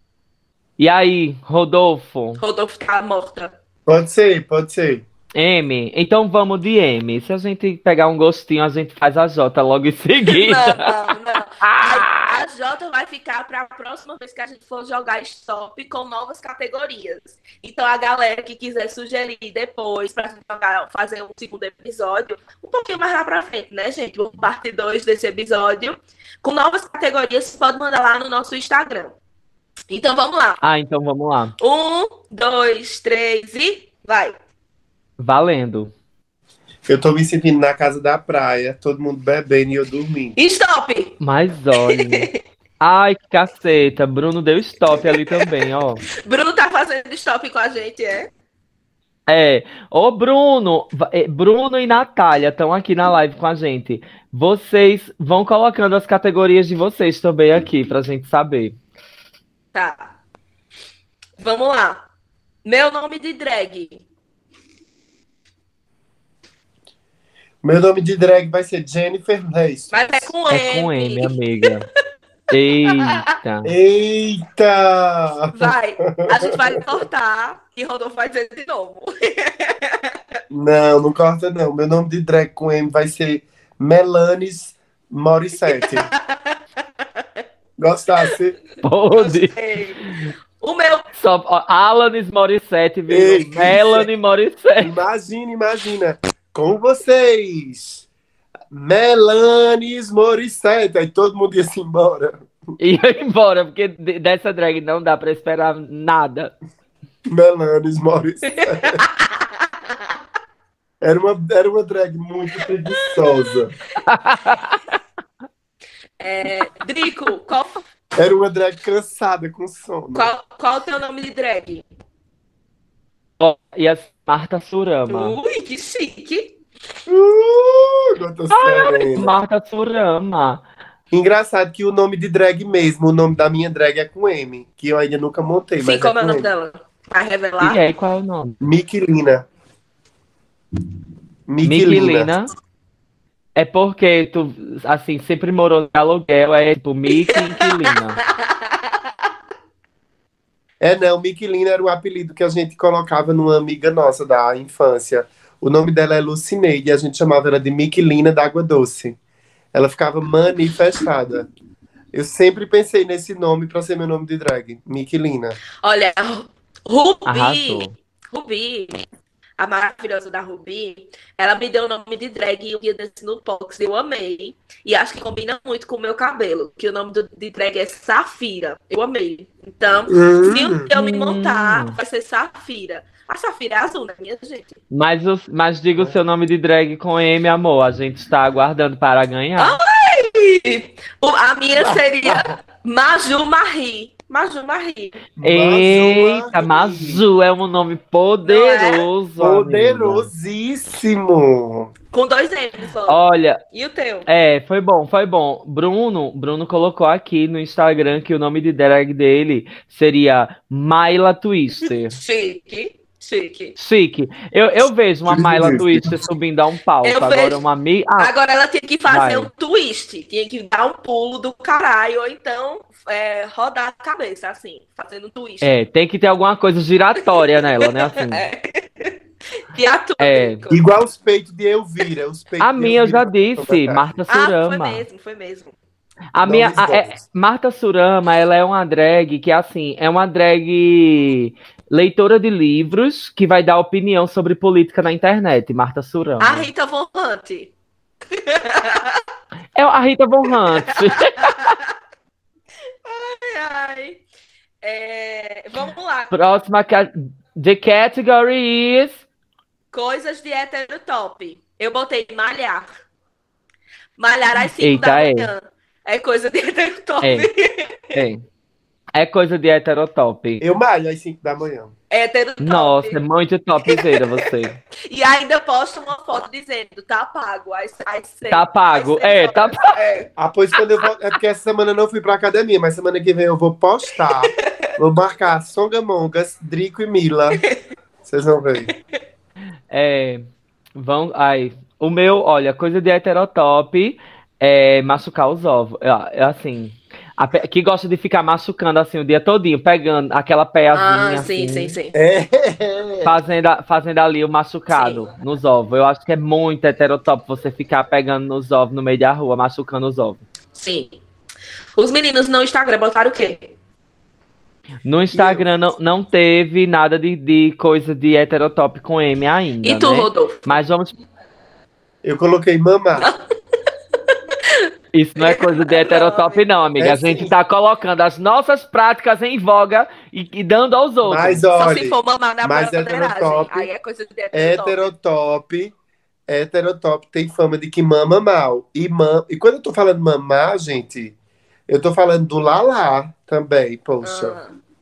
E aí, Rodolfo? Rodolfo tá morta. Pode ser, pode ser. M? Então vamos de M. Se a gente pegar um gostinho, a gente faz a J logo em Não, seguida. não, não. A, a Jota vai ficar para a próxima vez que a gente for jogar stop com novas categorias. Então, a galera que quiser sugerir depois para fazer um segundo episódio, um pouquinho mais lá para frente, né, gente? Uma Parte 2 desse episódio, com novas categorias, pode mandar lá no nosso Instagram. Então, vamos lá. Ah, então vamos lá. Um, dois, três e vai. Valendo. Eu tô me sentindo na casa da praia, todo mundo bebendo e eu dormindo. Stop! Mas olha. Ai, que caceta. Bruno deu stop ali também, ó. Bruno tá fazendo stop com a gente, é? É, ô Bruno, va- é, Bruno e Natália estão aqui na live com a gente. Vocês vão colocando as categorias de vocês também aqui pra gente saber. Tá. Vamos lá. Meu nome de drag. Meu nome de drag vai ser Jennifer Leiston. Mas é com É com M. M, amiga. Eita. Eita! Vai. A gente vai cortar e Rodolfo vai dizer de novo. Não, não corta não. Meu nome de drag com M vai ser Melanes Morissette. Gostasse? Pode. Gostei. O meu. Só, ó, Alanis Morissette Ei, virou que Melanie Morissette. Imagina, imagina. Com vocês, Melanes Morissette. Aí todo mundo ia se embora. E ia embora, porque de- dessa drag não dá pra esperar nada. Melanes Morissette. Era uma, era uma drag muito preguiçosa. É, Drico, qual, Era uma drag cansada com sono. qual, qual é o teu nome de drag? Ó, e a Marta Surama. Ui, que chique. Uh, gota serena. Marta Surama. Engraçado que o nome de drag mesmo, o nome da minha drag é com M, que eu ainda nunca montei. Sim, mas como é é com o nome M. dela? Vai revelar? E aí, qual é o nome? Miquelina. Miquelina. Miquelina. É porque tu, assim, sempre morou no aluguel, é tipo Mick e Inquilina. É, não, Miquelina era o apelido que a gente colocava numa amiga nossa da infância. O nome dela é Lucineide, e a gente chamava ela de Miquelina da Água Doce. Ela ficava manifestada. Eu sempre pensei nesse nome para ser meu nome de drag, Miquelina. Olha, Rubi, Arrasou. Rubi, a maravilhosa da Rubi, ela me deu o nome de drag um dia desse no Pox, eu amei. E acho que combina muito com o meu cabelo, que o nome do, de drag é Safira. Eu amei. Então, se um dia eu me montar, Uhum. vai ser Safira. A Safira é azul, né, minha gente? Mas, os, mas diga o seu nome de drag com M, amor. A gente está aguardando para ganhar. E o- a minha seria Maju Marie. Maju Marie. Eita, Mazu é um nome poderoso. é? amiga. Poderosíssimo! Com dois M's, ó. Olha, E o teu? é, foi bom, foi bom. Bruno, Bruno colocou aqui no Instagram que o nome de drag dele seria Myla Twister. Chique, chique. Chique. Eu, eu vejo uma Que Myla delícia. Twister subindo a um palco. Eu Agora vejo. uma Mi. Ah, Agora ela tinha que fazer Vai. um twist, tinha que dar um pulo do caralho, ou então é, rodar a cabeça, assim, fazendo um twist. é, tem que ter alguma coisa giratória nela, né? Assim. É. De ator. É. Igual os peitos de Elvira. Os peitos A de minha eu já Elvira. disse, Marta Ah, foi Surama. mesmo, foi mesmo. A Não minha, me a- é- esgote. Marta Surama, ela é uma drag que, assim, é uma drag leitora de livros que vai dar opinião sobre política na internet, Marta Surama. A Rita Von Hunt. É a Rita Von Hunt. Ai, ai. É, vamos lá. Próxima, ca- the category is... Coisas de hétero top. Eu botei malhar. Malhar às 5 Eita, da é. manhã. É. coisa de hétero top. É. É, é coisa de heterotop. Eu malho às 5 da manhã. Hétero top. Nossa, é muito topzera você. E ainda posta uma foto dizendo, tá pago. Aí, aí sei. Tá pago. É, tá pago. É. Ah, pois quando eu vou. É porque essa semana eu não fui pra academia, mas semana que vem eu vou postar. vou marcar Songamongas, Drico e Mila. Vocês vão ver. É, vão, ai, o meu, olha, coisa de heterotop é machucar os ovos. É, é assim, a pe- que gosta de ficar machucando assim o dia todinho, pegando aquela Ah, peazinha sim, sim, assim, sim. É. Fazendo, a- fazendo ali o machucado nos ovos. Eu acho que é muito heterotop você ficar pegando nos ovos no meio da rua, machucando os ovos. Sim. Os meninos no Instagram botaram o quê? No Instagram não, não teve nada de, de coisa de heterotop com M ainda, E tu, né? Rodolfo? Mas vamos. Eu coloquei Tá mamar. Isso não é coisa de heterotop, não, amiga. É a gente sim. tá colocando as nossas práticas em voga e, e dando aos outros. Mas Só se olha, for mamar na mas broderagem. heterotop- Aí é coisa de hétero top. heterotop. Heterotop tem fama de que mama mal. E, mam... e quando eu tô falando mamar, gente, eu tô falando do lalá também, poxa. Ah,